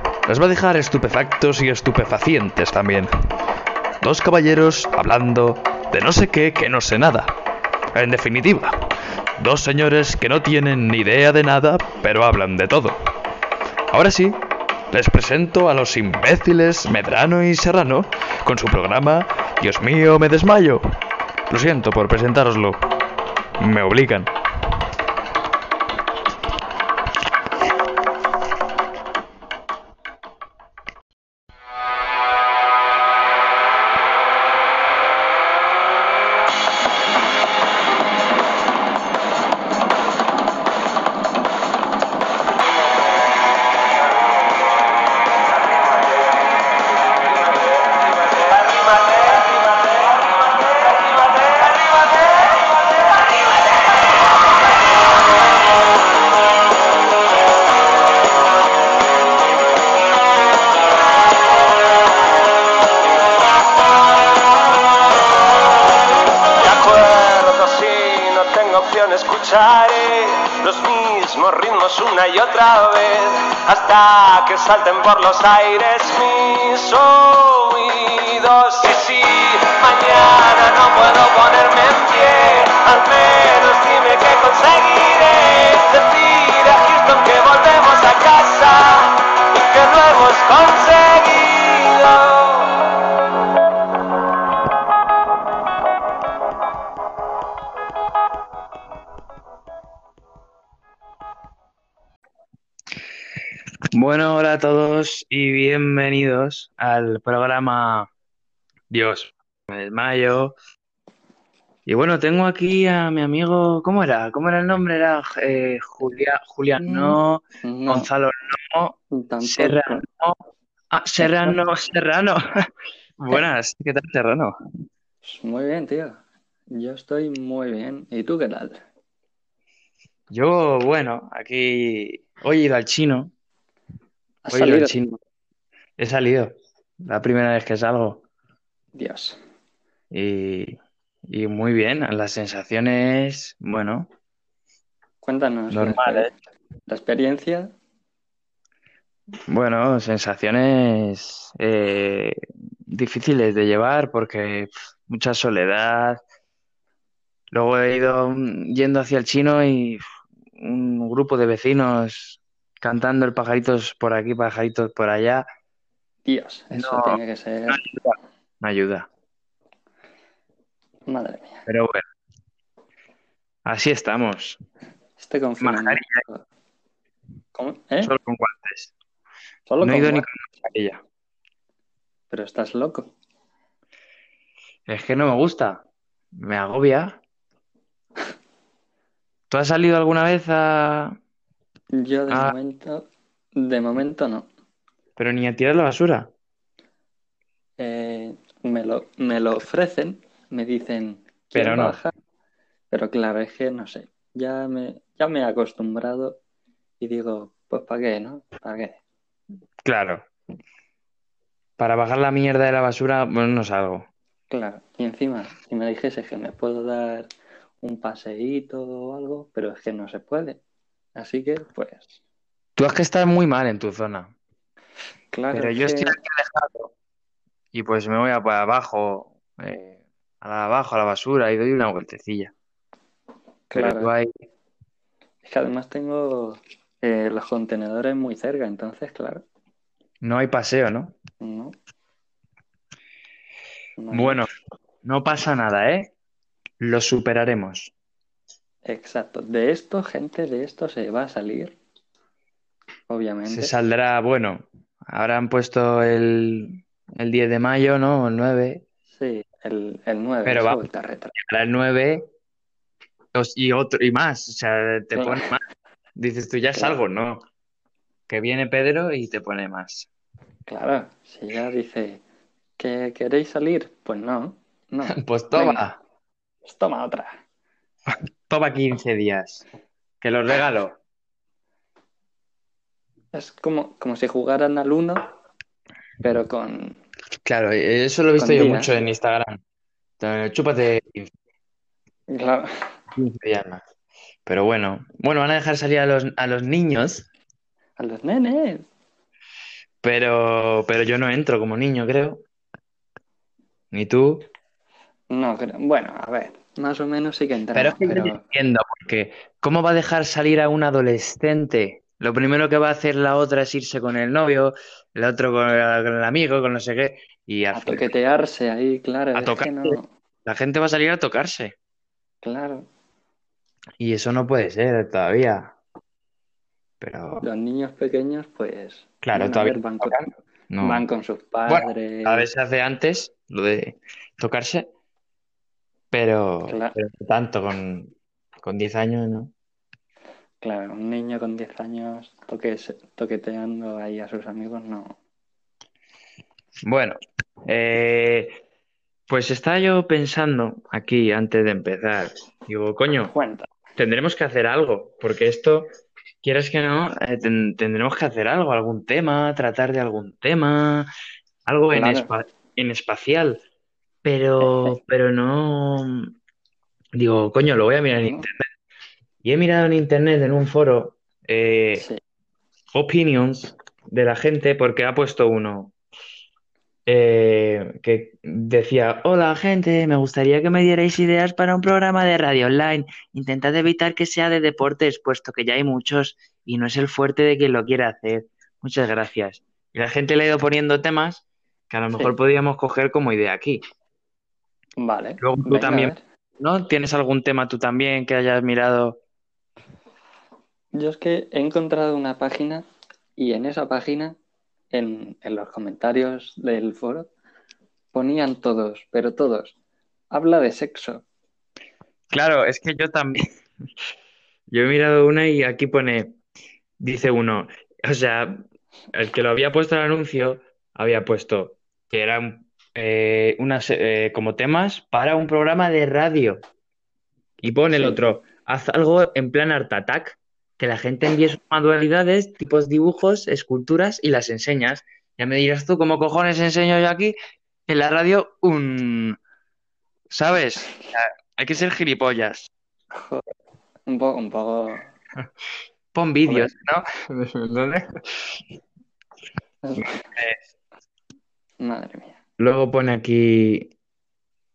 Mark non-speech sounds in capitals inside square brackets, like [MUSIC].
Les va a dejar estupefactos y estupefacientes también. Dos caballeros hablando de no sé qué que no sé nada. En definitiva, dos señores que no tienen ni idea de nada, pero hablan de todo. Ahora sí, les presento a los imbéciles Medrano y Serrano con su programa Dios mío, me desmayo. Lo siento por presentároslo. Me obligan. De acuerdo, si no tengo opción, escucharé los mismos ritmos una y otra vez hasta que salten por los aires mis oídos. Y si mañana no puedo ponerme en pie, al menos dime que conseguiré decir a Houston que volvemos a casa y que lo hemos conseguido. Bueno, hola a todos y bienvenidos al programa Dios, me desmayo. Y bueno, tengo aquí a mi amigo, ¿cómo era? ¿Cómo era el nombre? Era eh, Julia- Julián, no, No, Gonzalo, no, tampoco. Serrano, ah, Serrano, Serrano. [LAUGHS] Buenas, ¿qué tal, Serrano? Muy bien, tío. Yo estoy muy bien. ¿Y tú qué tal? Yo, bueno, aquí hoy he ido al chino, ¿Has hoy he ido al salido? chino. He salido, la primera vez que salgo. Dios. Y, y muy bien, las sensaciones, bueno, Cuéntanos la normales. exper- la experiencia. Bueno, sensaciones eh, difíciles de llevar porque pf, mucha soledad. Luego he ido mm, yendo hacia el chino y pf, un grupo de vecinos cantando el pajaritos por aquí, pajaritos por allá. Dios, eso No. tiene que ser. Me ayuda. Madre mía. Pero bueno, así estamos, Este confinamiento. ¿Cómo? ¿Eh? solo con guantes. Solo No he con ido ni gua- con mascarilla. Pero estás loco. Es que no me gusta. Me [LAUGHS] agobia. ¿Tú has salido alguna vez a... Yo de Ah. momento. De momento no. Pero ni a tirar la basura? Eh, me lo, me lo ofrecen, me dicen, Pero "¿Quieres no. bajar?". Pero claro, es que no sé, ya me, ya me he acostumbrado y digo, pues ¿para qué, no? ¿Para qué? Claro. Para bajar la mierda de la basura, bueno, no salgo. Claro, y encima, si me dijese que me puedo dar un paseíto o algo, pero es que no se puede. Así que, pues, Tú es que estás muy mal en tu zona. claro, Pero es yo que- estoy aquí alejado. Y pues me voy a para abajo, eh, a la- abajo a la basura y doy una vueltecilla. Pero Claro. tú ahí- es que además tengo eh, los contenedores muy cerca, entonces, claro, no hay paseo, ¿no? no. No, no. Bueno, no pasa nada, ¿eh? Lo superaremos. Exacto. De esto, gente, de esto se va a salir. Se Obviamente. saldrá, bueno, ahora han puesto el, el 10 de mayo, ¿no? El 9. Sí, el, el 9 Pero se ha va- vuelto a retrasar. Ahora el 9 dos- y otro y más. O sea, te Claro. pone más. Dices tú, ya Claro. salgo, ¿no? Que viene Pedro y te pone más. Claro, si ya dice que queréis salir, pues no, [LAUGHS] no. Pues toma, Venga. Pues toma otra. toma 15 días. Que los regalo. Es como, como si jugaran al 1, pero con... Claro, e-, eso lo he visto Con yo días. mucho en Instagram. Chúpate Claro, 15 días más. Pero bueno, bueno, van a dejar salir a los, a los niños, A los nenes. pero, pero yo no entro como niño, creo. Ni tú. No, creo. Bueno, a ver. Más o menos sí que Pero entramos. es que yo no entiendo, porque ¿cómo va a dejar salir a un adolescente? Lo primero que va a hacer la otra es irse con el novio, el otro con el, con el amigo, con no sé qué, y al a final toquetearse ahí, claro. A es que no- la gente va a salir a tocarse. claro. Y eso no puede ser todavía. Pero Los niños pequeños, pues. claro, bueno, a todavía ver, van, no con, tocan, no. van con sus Bueno, padres. Cada vez se hace antes lo de tocarse, pero, Claro. pero no tanto con, con 10 años, ¿no? Claro, un niño con 10 años toques- toqueteando ahí a sus amigos, no. Bueno, eh, pues estaba yo pensando aquí antes de empezar. Digo, coño, Cuenta. tendremos que hacer algo, porque esto, quieras que no, eh, ten- tendremos que hacer algo, algún tema, tratar de algún tema, algo en, Claro. espa- en espacial. Pero, pero no. Digo, coño, lo voy a mirar en ¿no? internet. Y he mirado en internet, en un foro, eh, Sí. opinions de la gente, porque ha puesto uno eh, que decía: Hola, gente, me gustaría que me dierais ideas para un programa de radio online. Intentad evitar que sea de deportes, puesto que ya hay muchos y no es el fuerte de quien lo quiera hacer. Muchas gracias. Y la gente le ha ido poniendo temas que a lo Sí. mejor podríamos coger como idea aquí. Vale. Luego tú venga, eh. a también. ver. ¿No? ¿Tienes algún tema tú también que hayas mirado? Yo es que he encontrado una página y en esa página, en, en los comentarios del foro, ponían todos, pero todos, habla de sexo. Claro, es que yo también. [LAUGHS] Yo he mirado una y aquí pone, dice uno, o sea, el que lo había puesto en el anuncio había puesto que eran eh, unas eh, como temas para un programa de radio. Y pone el Sí. otro, haz algo en plan Art Attack, que la gente envíe sus manualidades, tipos dibujos, esculturas y las enseñas. Ya me dirás tú, ¿cómo cojones enseño yo aquí en la radio un... ¿Sabes? O sea, Hay que ser gilipollas. Un poco, un poco. Pon vídeos, ¿no? [LAUGHS] ¿Dónde? Madre mía. Luego pone aquí.